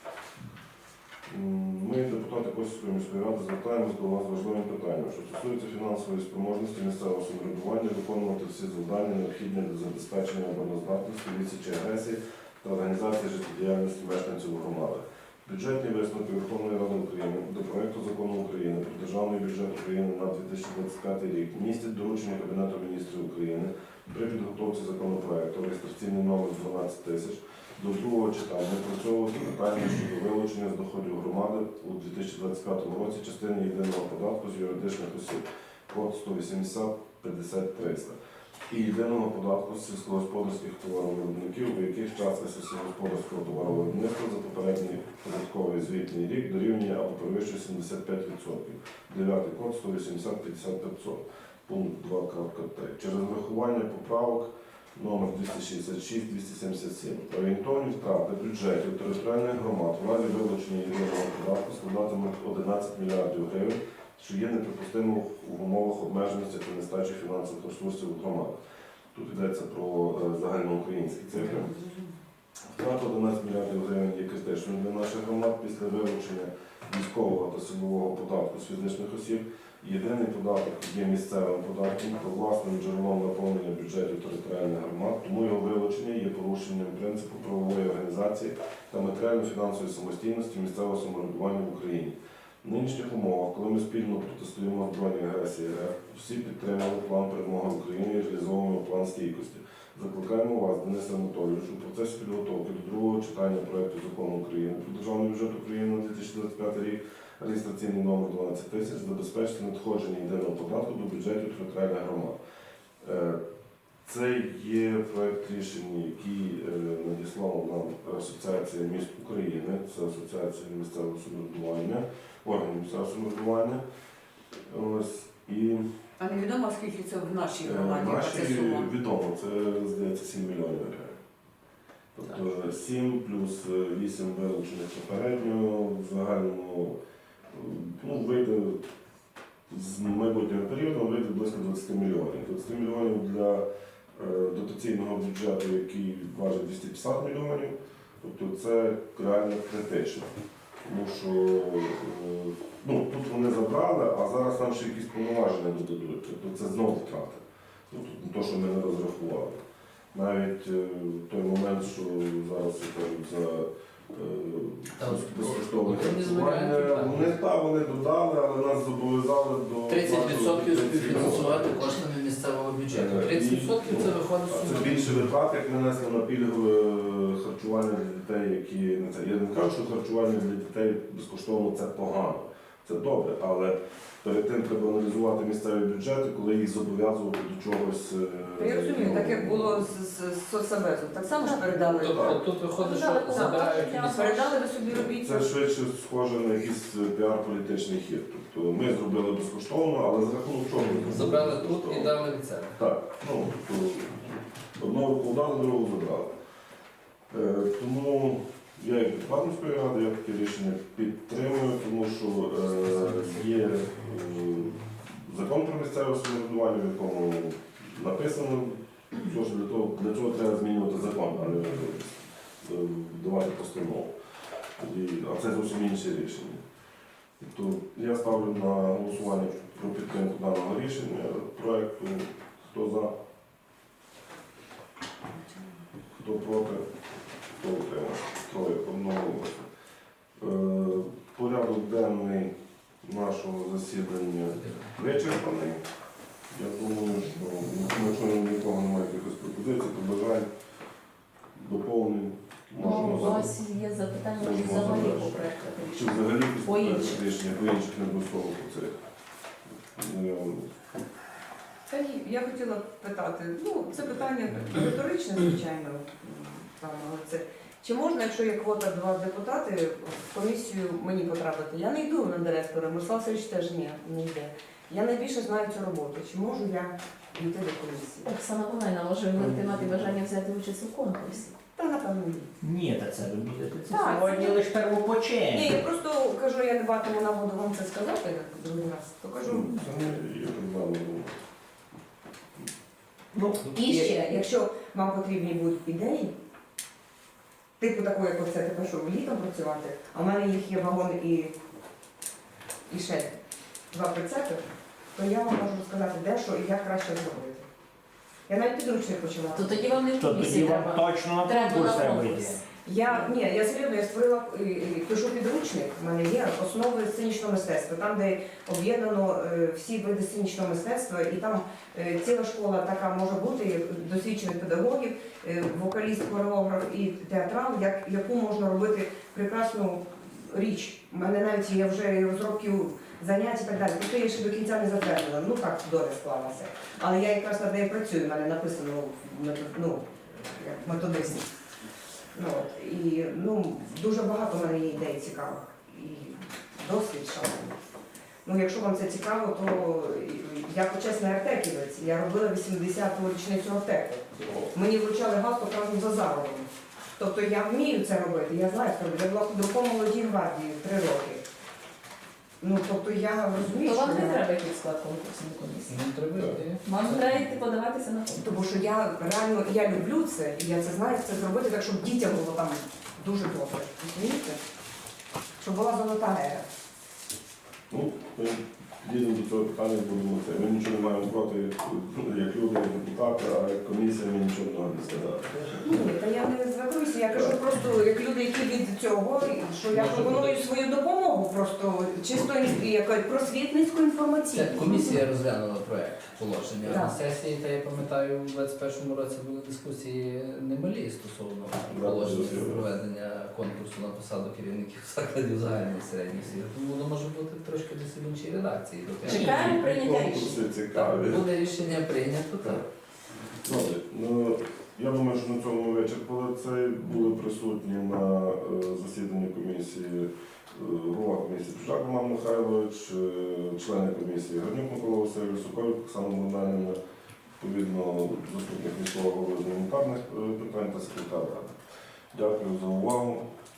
Ми, депутати Косівської міської ради, звертаємось до вас з важливим питанням, що стосується фінансової спроможності місцевого самоврядування виконувати всі завдання, необхідні для забезпечення обороноздатності, відсічі агресії та організації життєдіяльності мешканців громади. Бюджетні висновки Верховної Ради України до проекту закону України про державний бюджет України на 2025 рік містять доручення Кабінету міністрів України при підготовці законопроекту реєстраційний номер 12 тисяч до другого читання опрацьовувати питання щодо вилучення з доходів громади у 2025 році частини єдиного податку з юридичних осіб код 180 50 300 і єдиного податку з сільськогосподарських товаровиробників, у яких частка сільськогосподарського товаровиробництва за попередній податковий звітний рік дорівнює або перевищує 75%. Дев'ятий код 180 50 500 пункт 2.3. Через врахування поправок номер 266-277. Орієнтовні втрати бюджетів територіальних громад в разі вилучення єдиного податку складатимуть 11 мільярдів гривень, що є неприпустимо в умовах обмеженості та нестачі фінансових ресурсів у громадах. Тут йдеться про е, загальноукраїнські цифри. Втрата 11 мільярдів гривень є критичною для наших громад після вилучення військового та силового податку з фізичних осіб. Єдиний податок є місцевим податком та власним джерелом наповнення бюджетів територіальних громад, тому його вилучення є порушенням принципу правової організації та матеріально-фінансової самостійності місцевого самоврядування в Україні. Нинішніх умовах, коли ми спільно протистоїмо збройній агресії всі підтримали план перемоги України і реалізовуємо план стійкості. Закликаємо вас, Денис Анатолійович, у процесі підготовки до другого читання проекту закону України про державний бюджет України на 2025 рік реєстраційний номер 12 тисяч забезпечити надходження єдиного податку до бюджетів територіальних громад. Е, Це є проект рішення, який е, надіслала нам Асоціація міст України, це Асоціація місцевого самоврядування, органів місцевого самоврядування. Ось і А невідомо, скільки це в нашій е, громаді, яка це наші сума. відомо, це здається 7 мільйонів гривень. Тобто 7 плюс 8 вилучених попередньо в загальному е, ну, вийде з майбутнього періоду вийде близько 20 мільйонів. 20 мільйонів для е, дотаційного бюджету, який важить 250 мільйонів, тобто це реально критично. Тому що е, ну, тут вони забрали, а зараз нам ще якісь повноваження додадуть. Тобто це знову втрати. Тобто не те, що ми не розрахували. Навіть е, той момент, що зараз кажуть, за е, безкоштовне харчування. Вони так, вони додали, але нас зобов'язали до 30% 30%. співфінансувати коштами місцевого бюджету. Е, 30% це виходить сума. Це більше витрат, як ми несли на пільгове харчування для дітей, які не це. Я не кажу, що харчування для дітей безкоштовно це погано. Це добре, але перед тим треба аналізувати місцеві бюджети, коли їх зобов'язувати до чогось. е, Я розумію, ну, так як було з, з, з соцсоветом, так само ж передали. Тобто тут виходить, що Так, забирають так. Передали ви собі робіть. Це швидше схоже на якийсь піар-політичний хід. Тобто ми зробили безкоштовно, але за рахунок чого? ми зробили Забрали тут і дали від себе. Так, ну, то одного руку дали, другу забрали. Е, тому я як депутат міської ради, я таке рішення підтримую, тому що е, є е, закон про місцеве самоврядування, в якому написано, що ж для того, для чого треба змінювати закон, а не е, давати постанову. А це зовсім інше рішення. Тобто я ставлю на голосування про підтримку даного рішення проекту. Хто за? Хто проти? Хто утримався? Троє одноголосно. Е, Порядок денний нашого засідання вичерпаний. Я думаю, що якщо нікого немає якихось пропозицій, побажань, доповнень, Ну, у вас є запитання Можемо чи взагалі завершити. чи взагалі По інших. рішення, по інших не обов'язково по цих. Я Та ні, я хотіла питати, ну це питання риторичне, звичайно, але це. Чи можна, якщо є квота два депутати, в комісію мені потрапити? Я не йду на директора, Мирослав Сергійович теж ні, не йде. Я найбільше знаю цю роботу. Чи можу я йти до комісії? Оксана Павлівна, може ви мати бажання взяти участь у конкурсі? Та напевно ні. Ні, та це ви будете це Так, сьогодні це- лише Ні, я просто кажу, я не матиму нагоду вам це сказати другий раз. То кажу. Це є проблема. Ну, І ще, якщо вам потрібні будуть ідеї, типу такої, як оце, типу, що літом працювати, а в мене їх є вагон і, і ще два прицепи, то я вам можу сказати, де що і як краще зробити. Я навіть підручник почала. То тоді вам не в то тоді вам треба. точно на Треба конкурс на треба конкурс. йти. Я ні, я серйозно, я створила е, е, пишу підручник. У мене є основи сценічного мистецтва, там, де об'єднано е, всі види сценічного мистецтва, і там е, ціла школа така може бути досвідчених педагогів, е, вокаліст, хореограф і театрал, як яку можна робити прекрасну річ. У мене навіть є вже розробки занять і так далі. Тобто я ще до кінця не затвердила. Ну так доля склалася. Але я якраз над нею працюю, в мене написано ну, як методист. Ну, от, і ну, дуже багато в мене є ідей цікавих. І досвід шалений. Ну, якщо вам це цікаво, то я почесний артеківець. Я робила 80-ту річницю артеку. Мені вручали галстук разом за заробом. Тобто я вмію це робити, я знаю, що. Я була друком молодій гвардії три роки. Ну, тобто я розумію, То що вам не я- треба якийсь склад конкурсної комісії. Не треба йти. Вам треба йти подаватися на конкурс. Тому що я реально я люблю це, і я це знаю, це зробити так, щоб дітям було там дуже добре. Розумієте? Щоб була золота ера. Ну, дійдемо до цього питання, будемо це. Ми нічого не маємо проти, як люди, як депутати, а як комісія ми нічого не можемо сказати. Ні, та я не звертаюся, я кажу просто як люди, які від цього, що я пропоную свою допомогу, просто чисто ін- як просвітницьку Це комісія розглянула проект положення. Так. на сесії, та я пам'ятаю, у 21-му році були дискусії немалі стосовно положення про проведення конкурсу на посаду керівників закладів загальної середньої освіти. Тому воно може бути трошки десь в іншій редакції. Тобто, Чекаємо прийняття Конкурси рішення. цікаві. Буде рішення прийнято, так. Добре, ну, я думаю, що на цьому вичерпали це. Були присутні на е, засіданні комісії е, голова комісії Чужак Роман Михайлович, е, члени комісії Гранюк Микола Васильович, Соколюк Оксана Богданівна, відповідно заступник міського голови з гуманітарних е, питань та секретар ради. Дякую за увагу.